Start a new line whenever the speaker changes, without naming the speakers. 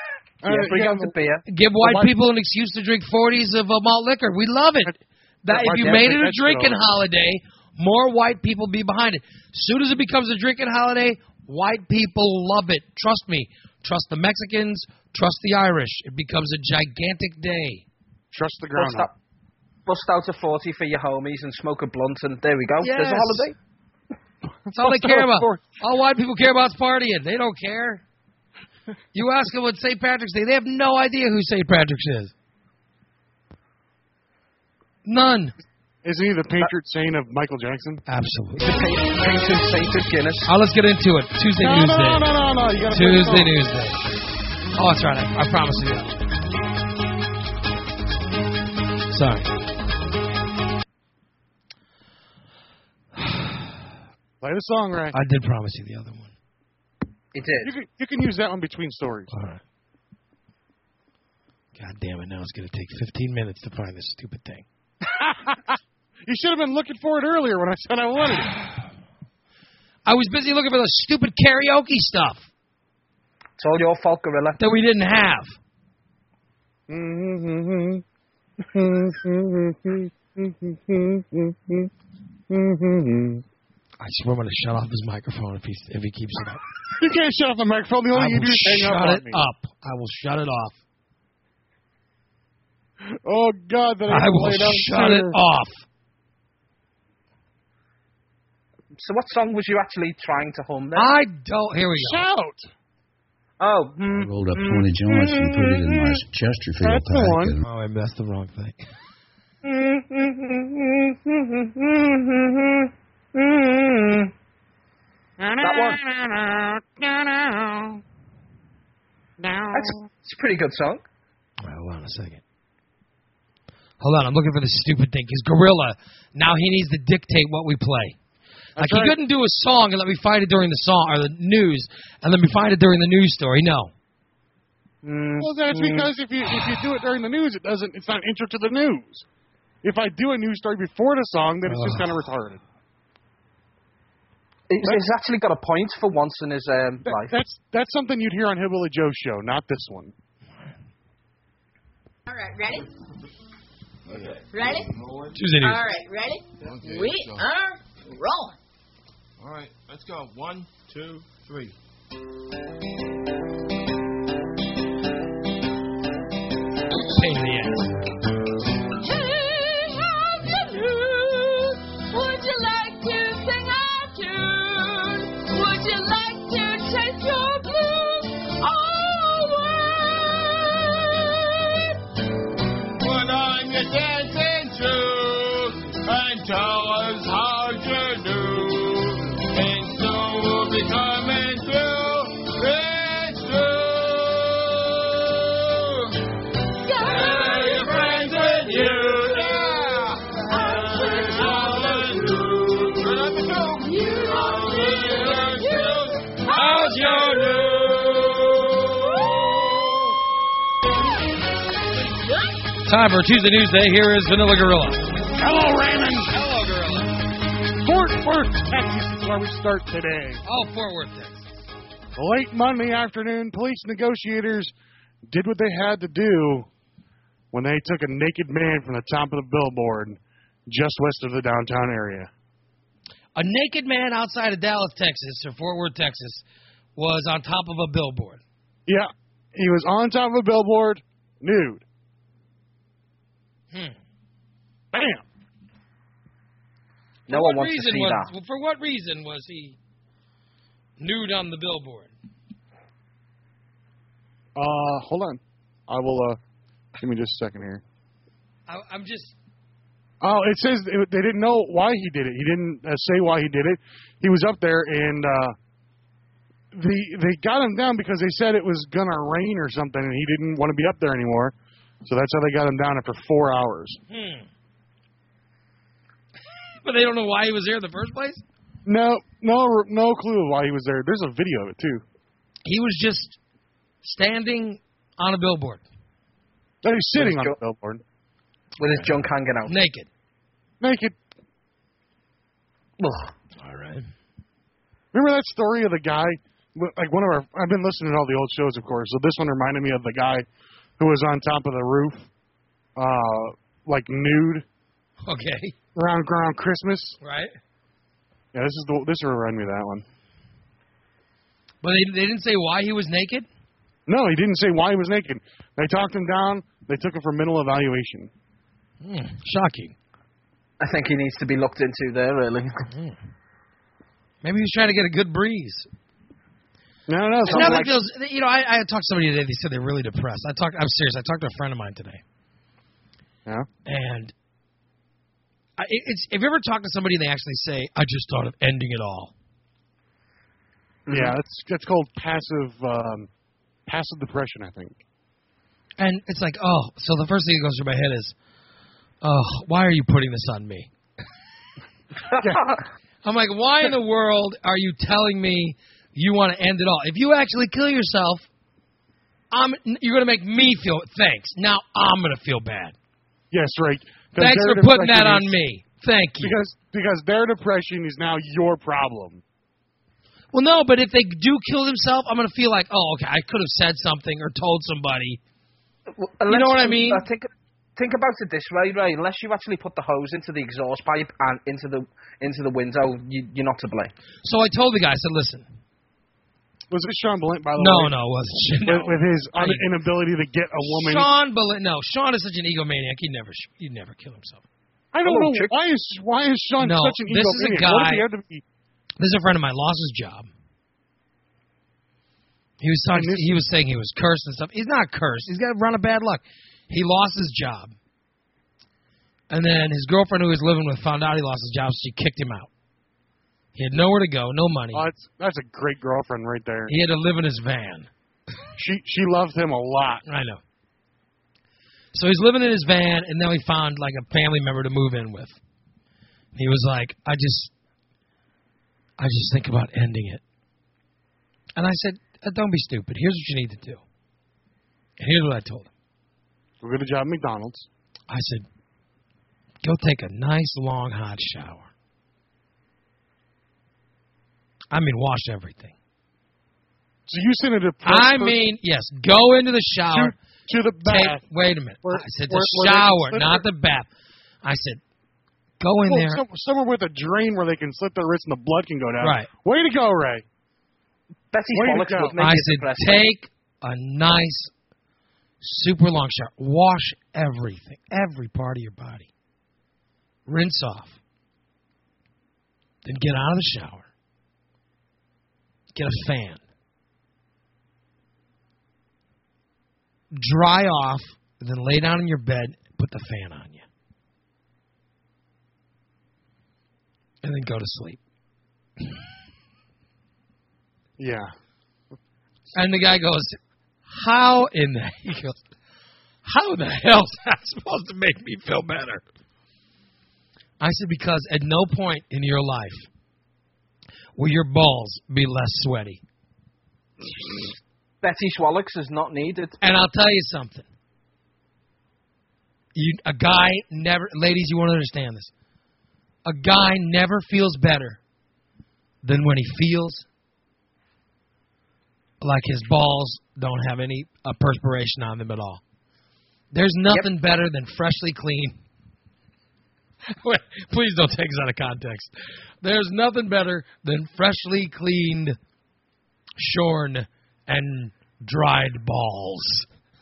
Uh,
Yeah, bring
yeah,
out the beer.
Give white
white
people an excuse to drink 40s of uh, malt liquor. We love it. That if
why
you
can't
made
they
it a
make
drinking
those?
holiday, more white people be behind it. Soon as it becomes a drinking holiday, white people love it. Trust me. Trust the Mexicans. Trust the Irish. It becomes a gigantic day.
trust the ground.
Bust, out, bust out a 40 for your homies and smoke a blunt and there we go. There's
Yes.
a holiday.
That's all they care about. All white people care about is partying. They don't care. You ask them what St. Patrick's Day, they have no idea who St. Patrick's is. None.
Isn't he the patron saint of Michael Jackson?
Absolutely.
Patron saint of Guinness.
Oh, let's get into it. Tuesday
No,
Newsday.
no, no, no, no, no. You gotta play the
Tuesday
song.
Newsday. Oh, that's right. I, I promise you. That. Sorry.
Play the song, Ray.
I did promise you the other one.
It did.
You can, you can use that one between stories.
All right. God damn it. Now it's going to take 15 minutes to find this stupid thing.
You should have been looking for it earlier when I said I wanted it.
I was busy looking for the stupid karaoke stuff
It's all your fault, Gorilla.
that we didn't have. I swear I'm going to shut off his microphone if he, if he keeps it up.
You can't shut off the microphone. The
I
only thing you
will
do is hang up
shut
on
it
me.
up. I will shut it off.
Oh God, that I,
I
can
will
lay down
shut it
sooner.
off.
So what song was you actually trying to hum there?
I don't. Here we go.
Shout!
Oh, mm,
I rolled up
mm,
20
Mm-hmm.
joints and put it in my
mm,
Chesterfield
That's the
pack.
one.
and
Oh, wait, that's the wrong thing.
That one. That's it's a pretty good song.
All right, hold on a second. Hold on, I'm looking for this stupid thing. He's Gorilla. Now he needs to dictate what we play. Like he couldn't do a song and let me find it during the song or the news and let me find it during the news story. No.
Well,
Mm-hmm.
that's because if you if you do it during the news, it doesn't. It's not intro to the news. If I do a news story before the song, then it's just kind of retarded.
He's, he's actually got a point for once in his um,
That-
life.
that's that's something you'd hear on Hillbilly Joe's show, not this one.
All right, ready? Ready?
Tuesday
All
news.
right, ready?
Okay,
We
so-
are rolling.
All right, let's go. One, two, three.
Pain in the ass.
Hey, how's the news? Would you like to sing our tune? Would you like to chase your blues all over?
Put on your dancing shoes and tell us how you do. And so we'll be coming through. It's true. Tell your friends with you. Yeah. It's all a zoo. Turn up the tube. All in your shoes. How's your do?
Time for Tuesday news day. Here is Vanilla Gorilla.
Hello, Raymond. Hello, Gorilla. Fort Worth, Texas is where we start today.
Oh, Fort Worth, Texas.
Late Monday afternoon, police negotiators did what they had to do when they took a naked man from the top of the billboard just west of the downtown area.
A naked man outside of Dallas, Texas, or Fort Worth, Texas, was on top of a billboard.
Yeah, he was on top of a billboard, nude.
Hmm.
Bam!
No
For
one
what
wants to
reason
see
was,
that.
For what reason was he nude on the billboard?
Uh, hold on. I will, uh, give me just a second here.
I, I'm just.
Oh, it says it- they didn't know why he did it. He didn't uh, say why he did it. He was up there and uh, the they got him down because they said it was gonna rain or something, and he didn't want to be up there anymore. So that's how they got him down after four hours.
Hmm. but they don't know why he was there in the first place.
No, no, no clue of why he was there. There's a video of it too.
He was just standing on a billboard,
That he's sitting on
Let's
the billboard,
With his junk hanging out.
naked.
naked.
Ugh.
All right.
Remember that story of the guy? Like one of our, I've been listening to all the old shows, of course. So this one reminded me of the guy who was on top of the roof, uh, like nude
Okay.
around around Christmas.
Right.
Yeah, this is the this reminded me of that one.
But they, they didn't say why he was naked.
No, he didn't say why he was naked. They talked him down. They took him for mental evaluation.
Hmm. Shocking.
I think he needs to be looked into there, really.
Maybe he was trying to get a good breeze.
No, no,
It's not
something
like
like,
those. You know, I, I talked to somebody today. They said they're really depressed. I talked. I'm serious. I talked to a friend of mine today.
Yeah?
And I, it- it's if you ever talk to somebody and they actually say, "I just thought of ending it all."
yeah, that's that's called passive um, passive depression, I think.
And it's like, oh, so the first thing that goes through my head is, oh, why are you putting this on me? I'm like, why in the world are you telling me you want to end it all? If you actually kill yourself, I'm, you're going to make me feel thanks. Now I'm going to feel bad.
Yes, right. 'Cause
Thanks
their
for putting
depression
that on
is-
me. Thank you.
Because because their depression is now your problem.
Well, no, but if they do kill themselves, I'm going to feel like, oh, okay, I could have said something or told somebody.
Well,
You know
unless uh,
what I mean?
think think about it this way, Ray. Unless you actually put the hose into the exhaust pipe and into the into the window, you, you're not to blame.
So I told the guy, I said, listen,
Was it Sean Blint, by the
no,
way?
no, it wasn't. No.
With, with his un-
I-
inability to get a woman.
Sean Belin. No, Sean is such an egomaniac. He'd never, sh- he'd never kill himself.
I don't
Oh,
know
chick-
why is why is Sean
No,
such an
this is a
egomaniac? What if
guy-
he had to be
This is a friend of mine lost his job, He was talking. He was saying he was cursed and stuff. He's not cursed. He's got a run of bad luck. He lost his job, and then his girlfriend who he was living with found out he lost his job, so she kicked him out. He had nowhere to go, no money.
Oh, that's, that's a great girlfriend right there.
He had to live in his van.
She she loves him a lot.
I know. So he's living in his van, and now he found like a family member to move in with. He was like, I just, I just think about ending it. And I said, "Uh, Don't be stupid. Here's what you need to do. And here's what I told him.
Go get a job at McDonald's.
I said, go take a nice long hot shower. I mean, wash everything.
So you sent a depressed
I
per-
mean, yes, go into the shower.
to the bath.
Take, wait a minute.
Where-
I said the
where- where they can
shower,
slip
not
their-
the bath. I said, go in
Well,
there.
some- somewhere with a drain where they can slip their wrist and the blood can go down.
Right.
Way to go, Ray.
Betsy
Way to
Smollett
go.
would make
I
it
said,
depressing.
take a nice, super long shower. Wash everything, every part of your body. Rinse off. Then get out of the shower. Get a fan. Dry off, and then lay down in your bed and put the fan on you. And then go to sleep.
Yeah. Oh,
And the guy goes, "How in the he goes, how in the hell's that supposed to make me feel better?" I said, "Because at no point in your life will your balls be less sweaty."
Betsy Swallocks is not needed.
And I'll tell you something. You, a guy never, ladies, you won't understand this. A guy never feels better than when he feels like his balls don't have any uh, perspiration on them at all. There's nothing better than freshly clean. Wait, please don't take this out of context. There's nothing better than freshly cleaned, shorn, and dried balls.